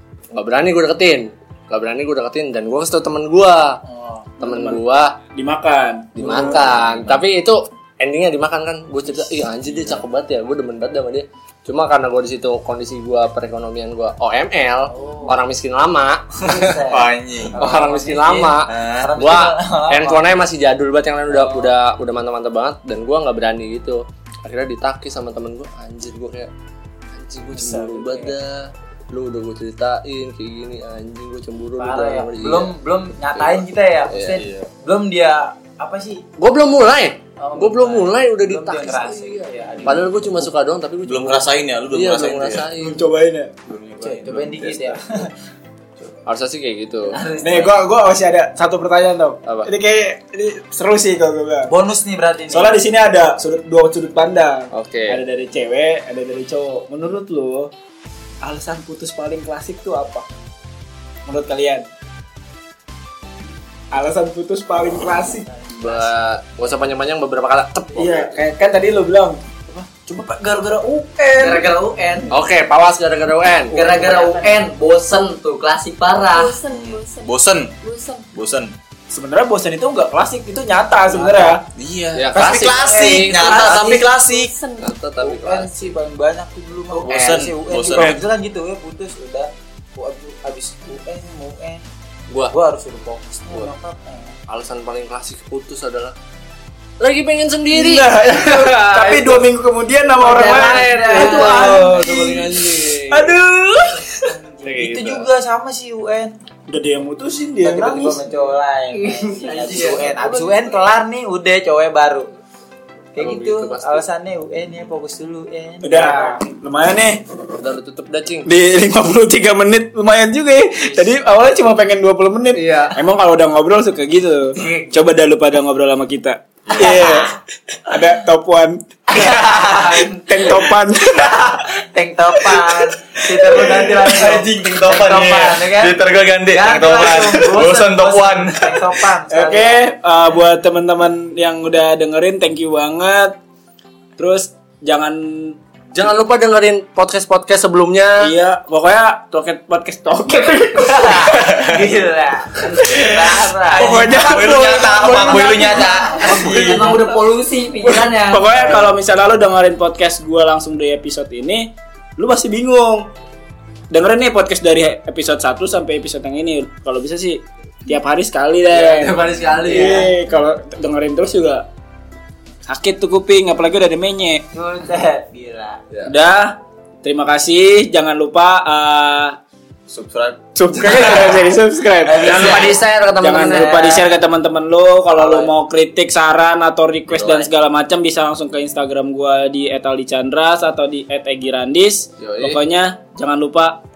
Gak berani gue deketin. Gak berani gue deketin dan gue kasih tau temen gua temen gua dimakan dimakan. Tapi itu endingnya dimakan kan. Gue cerita, ih anjir dia cakep banget ya. Gue demen banget sama dia. Cuma karena gue di situ kondisi gua perekonomian gua OML, orang miskin lama, Anjing. orang miskin lama. Orang Gua miskin lama. handphonenya masih jadul banget yang lain udah udah udah mantap-mantap banget dan gua nggak berani gitu. Akhirnya ditaki sama temen gua, anjir gua kayak anjing gua cemburu banget dah. Lu udah gua ceritain kayak gini anjing gua cemburu lu Parah ya. jangan- iya. belum belum nyatain kita ya maksudnya iya. belum dia apa sih Gua belum mulai. Oh, gua belum mulai udah belum dia ditaki. Iya. ngerasa gitu ya aduh. Padahal gua cuma suka doang tapi gua Belum ngerasain ya, lu belum Iya, ngerasain. belum itu ya? ngerasain. Lu cobain ya Coy, cobain dikit ya Harusnya sih kayak gitu. nih gue gue masih ada satu pertanyaan tau Apa? ini kayak ini seru sih kalau gue bilang bonus nih berarti nih. soalnya di sini ada sudut dua sudut pandang Oke. ada dari cewek ada dari cowok menurut lo alasan putus paling klasik tuh apa menurut kalian alasan putus paling klasik Ba- Gak usah panjang-panjang beberapa kali. Tep. Iya, kayak kan tadi lo bilang apa? Cuma Pak, gara-gara UN. Gara-gara UN. Oke, pawas gara-gara UN. Gara-gara UN bosen tuh klasik parah. bosen bosen Bosen, bosen bosen. Sebenarnya bosan itu nggak klasik, itu nyata sebenarnya. Ya, Iya. klasik. Tapi klasik, Eh, nyata tapi klasik. bosen Ternyata tapi UN kelas. sih paling banyak tuh dulu mah UN Bosen, sih UN bosen. juga. itu kan gitu ya putus udah Gua ab- abis UN mau UN Gua gua harus suruh fokus nih nyokap alasan paling klasik putus adalah lagi pengen sendiri. Tapi dua minggu kemudian nama orang lain. Iya, Itu anjing. Aduh. gitu. itu juga sama sih UN Udah dia yang mutusin, dia yang tiba-tiba Iya, nangis. mencoba lain abis UN abis UN kelar nih udah cowoknya baru kayak Kalau gitu gitu pasti. alasannya UN ya fokus dulu UN Udah, lumayan nih. Udah lu tutup dah, Cing. Di 53 menit lumayan juga ya. Tadi awalnya cuma pengen 20 menit. Iya. Emang kalau udah ngobrol suka gitu. Coba dah lu pada ngobrol sama kita. Iya. Ada topuan. Tank topan. tank topan Twitter lu nanti langsung Anjing tank topan Tank ya. iya. ya kan? Twitter gue ganti tank Ganti topan. langsung. Bosen top bosen. one. Tank topan Oke, eh, buat teman-teman yang udah dengerin, thank you banget. Terus jangan Jangan lupa dengerin podcast-podcast sebelumnya. iya, pokoknya toket podcast toket. Gila. Parah. Pokoknya Boy lu nyata, Bang. Boy lu nyata. Emang udah polusi pikirannya. pokoknya kalau misalnya lu dengerin podcast gue langsung dari episode ini, lu pasti bingung. Dengerin nih podcast dari episode 1 sampai episode yang ini. Kalau bisa sih tiap hari sekali deh. Kembali sekali Iya, kalau dengerin terus juga sakit tuh kuping, apalagi udah ada menye. Buset, Gila. Udah, terima kasih. Jangan lupa eh, subscribe subscribe jadi subscribe ya. Jangan lupa di share ke teman-teman. jangan lupa di share ke teman-teman lo kalau lo mau kritik saran atau request dan segala macam bisa langsung ke instagram gua di @aldicandras atau di @egirandis Yoi. pokoknya jangan lupa